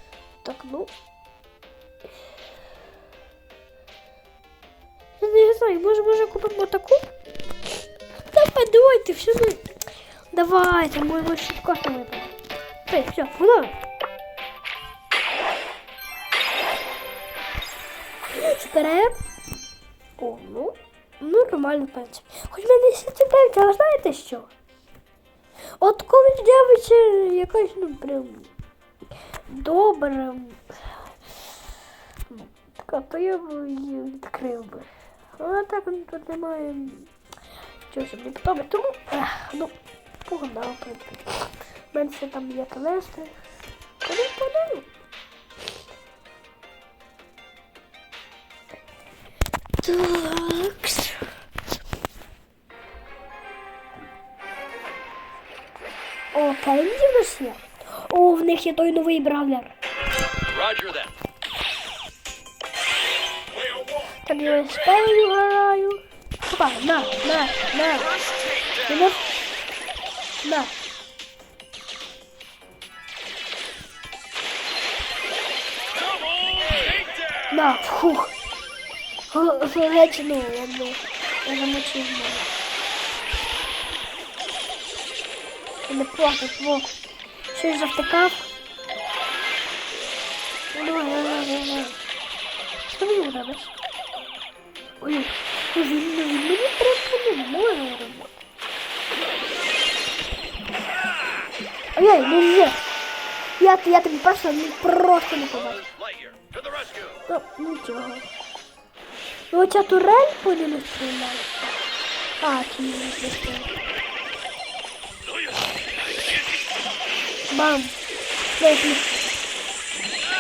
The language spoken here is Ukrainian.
Так, ну. Не знаю, може, може купимо таку? Давай, давайте, все. Давайте, мой мой шипкост випав. Все, все, воно. Зберем. О, ну, ну, нормально, в принципі. Хоч мене 79, але знаєте що? От коли з'явиться якась, ну, прям добра Так, то я б її так тут немає чогось мені подобається. Тому, ех, ну, погнав, в принципі. Ще там є колеса. Коли подаю. Так. О, Кенді в нас. О, в них є той новий бравлер. Roger that. Так я спею граю. Опа, на, на, на. Не- На. На, фух. Геть, ну, якби, я замочив мене. Не плакав, во. Щось завтикав. Ну, давай, давай, давай, давай. Що мені робиш? Ой, ну ну мені просто не може робити. Ой, ну ні. Я, я тобі просто, ну, просто не rescue. Ну, нічого. Ну, оця турель по ньому. А, чи не стріляє. Бам. Дай